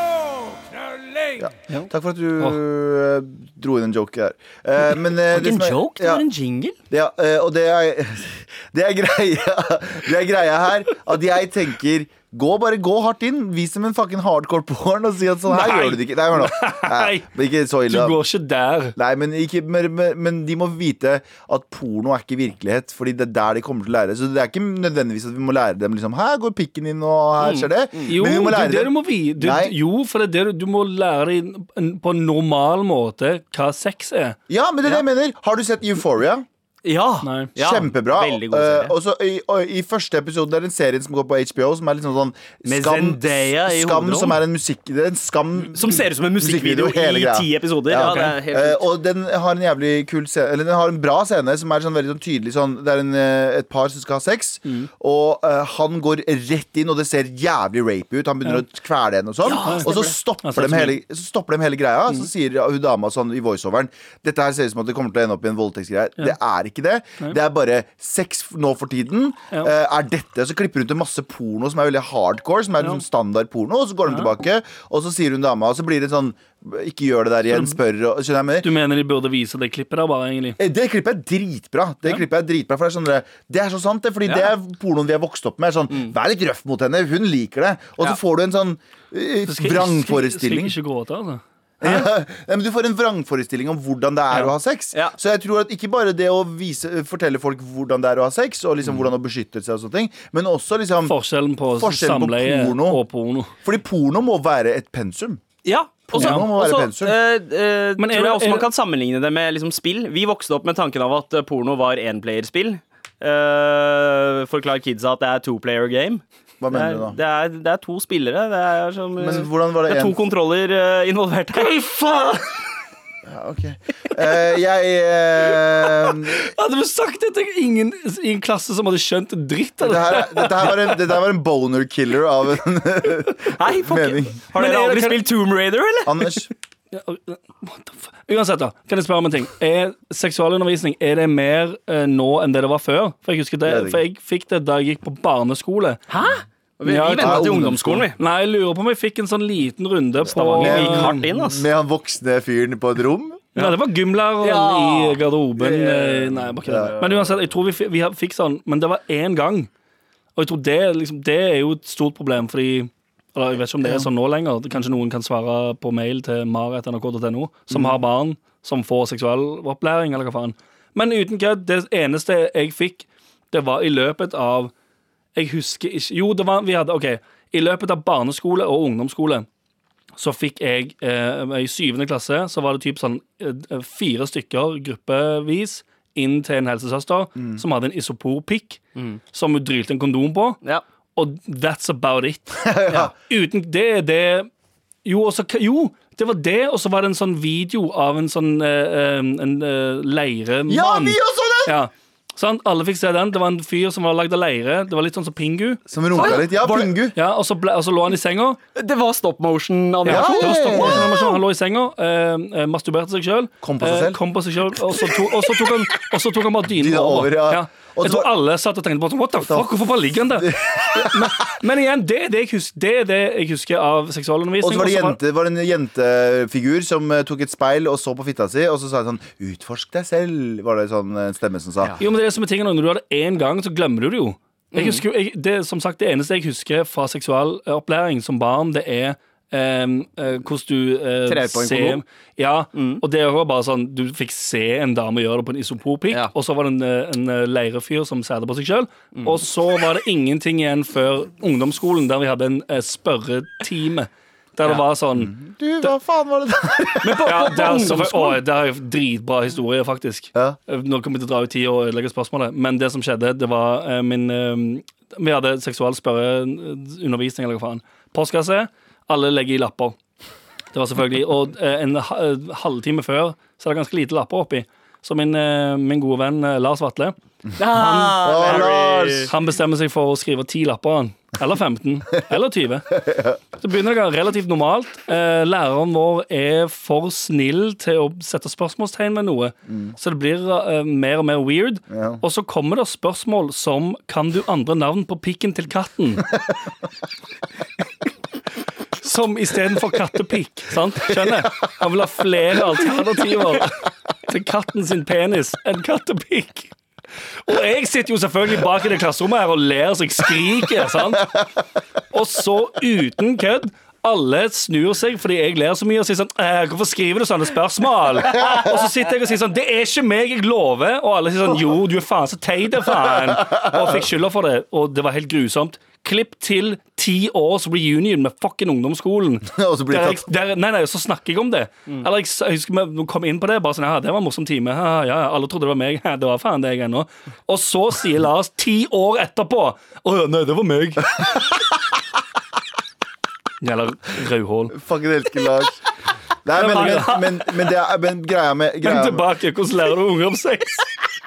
ja. Takk for at du eh, dro inn en joke der. Eh, men, eh, det som er- Ja, jingle. ja, eh, og det er, det, er greia, det er greia her at jeg tenker Gå bare gå hardt inn. Vis dem en fucking hardcore porn og si at sånn her Nei. gjør du det ikke. Nei, hør nå. Nei, det er ikke så Du ille. da. går ikke der. Nei, men, ikke, men, men- men de må vite at porno er ikke virkelighet, Fordi det er der de kommer til å lære. Så det er ikke nødvendigvis at vi må lære dem liksom Her går pikken din, og her skjer det. Mm. Jo, men vi må det lære er det du dem må vi. Du, Nei. jo, for det er det du, du må lære deg en- på en normal måte hva sex er. Ja, men det er det jeg mener. Har du sett Euphoria? Ja. Nei. ja. Kjempebra. Veldig god serie. Eh, og så i, og I første episode er det en serie som går på HBO, som er liksom sånn Med Skam, Zendaya i skam hovedrollen. som er en musikk... Det er en skam som ser ut som en musikkvideo Musikkvideo, hele i greia. ti episoder. Ja, Ja, det er helt Eh, sjukt. og den har en jævlig kul scene Eller den har en bra scene som er sånn veldig sånn tydelig sånn Det er en, eh, et par som skal ha sex, Mm. og eh, han går rett inn, og det ser jævlig rape ut. Han begynner å kvele henne og sånn. og så Ja, stopper, sånn de som hele, så stopper de hele greia. Så Mm. sier hun dama sånn i voiceoveren Dette her ser ut som at det kommer til å ende opp i en voldtektsgreie. Det er ikke det. Det er bare sex f- nå for tiden. Ja. eh, er dette Så klipper hun til masse porno som er veldig hardcore, som er liksom standard porno, og så går de tilbake, og så sier hun dama, og så blir det sånn Ikke gjør det der igjen, spør og Skjønner jeg hva jeg mener? Du mener de burde vise det klippet der, bare, egentlig? Eh, Det klippet er dritbra. Det klippet er dritbra For det er, sånn, dere, det er så sant, det. Fordi det er pornoen vi har vokst opp med. er Sånn, Mm. Vær litt røff mot henne. Hun liker det. Og så får du en sånn eh, Skal- vrangforestilling. Skal, skal ikke gråte, altså. Ja, men du får en vrangforestilling om hvordan det er Ja. å ha sex. Ja. Så jeg tror at ikke bare det å vise, fortelle folk hvordan det er å ha sex, og Mm. liksom hvordan å beskytte seg, og sånne ting men også liksom Forskjellen på Forskjellen på samleie porno. og porno. Fordi porno må være et pensum. ja. Og så Ja, man må være og så, pensum. eh, eh, Men tror er det- jeg også er det- man kan sammenligne det med liksom, spill. Vi vokste opp med tanken av at eh, porno var enplayerspill. Uh, forklar kidsa at det er two-player game. Hva Det mener er, du da? det, er, det er to spillere. Det er, som, eh, Men hvordan var det det er en- to kontroller eh, involvert her. Ja, ok. Eh, jeg eh, Hadde du sagt det til ingen i en klasse som hadde skjønt dritt av det det? her, Dette her var en, dette her var en boner killer av en Hei, fuck. Mening. Har Men er det- dere aldri kan- spilt Tomb Raider, eller? Anders. Ja, og- what the fuck? Uansett, da. Kan jeg spørre om en ting? Er seksualundervisning er det mer eh, nå enn det det var før? For jeg husker Det er det, det for jeg fikk det da jeg gikk på barneskole. Hæ? Vi, vi Ja, venta det er til ungdomsskolen, vi. Nei, jeg lurer på om jeg fikk en sånn liten runde på Stavanger gikk hardt inn, ass. Med han voksne fyren på et rom. Ja, det var gymlæreren Ja. i garderoben. eh, Nei, jeg bare kødder. Men uansett, jeg tror vi, fi- vi ha- fikk sånn, men det var én gang. Og jeg tror det, er liksom, det er jo et stort problem, fordi eller jeg vet ikke om det er sånn nå lenger. Kanskje noen kan svare på mail til maret.nrk.no, som har barn som får seksualopplæring, eller hva faen. Men uten kødd, det eneste jeg fikk, det var i løpet av Jeg husker ikke Jo, det var, vi hadde OK. I løpet av barneskole og ungdomsskole så fikk jeg eh, I syvende klasse så var det typ sånn eh, fire stykker gruppevis inn til en helsesøster som hadde en isoporpikk som hun drylte en kondom på. Ja. Og that's about it. Uten det er det jo, og så, jo, det var det, og så var det en sånn video av en sånn eh, eh, en, eh, leiremann. Ja, vi også det! Ja. Sant? Alle fikk se den. Det var en fyr som var lagd av leire. Det var litt sånn som Pingu. Som runka litt. Ja, Pingu. Ja, og, så ble, og så lå han i senga. Det var stop motion-animasjon. Ja, Det var stopp- Wow! animasjon. Han lå i senga, eh, eh, masturberte seg sjøl. Kom på seg selv. kom på seg selv og, så to, og, så tok han, og så tok han bare dyna Dyna over. over, ja. Og Jeg så tror var- alle satt og tenkte på sånn, What the fuck, hvorfor bare ligger han der? Men, men igjen, det er det jeg husker, det er det jeg husker av seksualundervisning. Og så var det, og så var- jente, var det en jentefigur som eh, tok et speil og så på fitta si, og så sa hun sånn 'Utforsk deg selv', var det sånn eh, stemme som sa. Jo, men det er det som er tingen, Når du har det én gang, så glemmer du det jo. Mm. Jeg husker, jo- jeg, det, er som sagt, det eneste jeg husker fra seksualopplæring som barn, det er ehm, eh, hvordan du eh, Trer på en kondom. Mm. Ja, og det var bare sånn Du fikk se en dame gjøre det på en isoporpikk, Ja. Mm. og så var det en, eh, en eh, leirefyr som sædde på seg sjøl, og så var det ingenting igjen før ungdomsskolen, der vi hadde en eh, spørretime. Der det var sånn Mm. Du, hva faen var det der? ja, det er, så, ungdomsskolen? å, det er jo dritbra historie, faktisk. Ja. Nå kommer vi til å dra ut tid og ødelegge spørsmålet, men det som skjedde, det var eh, min eh, Vi hadde seksual spørreundervisning, eller hva faen. Postkasse. Alle legger i lapper. Det var selvfølgelig Og eh, en ha- eh, halvtime før så er det ganske lite lapper oppi. Så min, eh, min gode venn eh, Lars Vatle Å, Lars! han bestemmer seg for å skrive ti lapper. han. Eller 15. Eller 20. Så begynner det relativt normalt. Eh, læreren vår er for snill til å sette spørsmålstegn ved noe. Så det blir eh, mer og mer weird. Ja. Og så kommer det spørsmål som Kan du andre navn på pikken til katten? Som istedenfor kattepikk. Sant? Skjønner? Han vil ha flere alternativer til katten sin penis enn kattepikk. Og jeg sitter jo selvfølgelig bak i det klasserommet her og ler så jeg skriker. sant? Og så, uten kødd, alle snur seg fordi jeg ler så mye og sier sånn «Eh, 'Hvorfor skriver du sånne spørsmål?' Og så sitter jeg og sier sånn 'Det er ikke meg, jeg lover.' Og alle sier sånn 'Jo, du er faen så teit, da, faen'. Og fikk skylda for det, og det var helt grusomt. Klipp til ti års reunion med fucking ungdomsskolen. Og så blir der det Mm. jeg, der, nei, nei, så snakker jeg om det. Eller jeg, s- jeg husker vi kom inn på det. Bare sånn, ja, det var en morsom time. Ja, ja, ja, alle trodde det var meg. Ja, det var faen det jeg ennå. Og så sier Lars ti år etterpå Å ja, nei, det var meg. Eller rødhål. Fucking elsker Lars. Nei, men, men, men, men, det er, men greia med Men greia med, tilbake, hvordan lærer du unger om sex?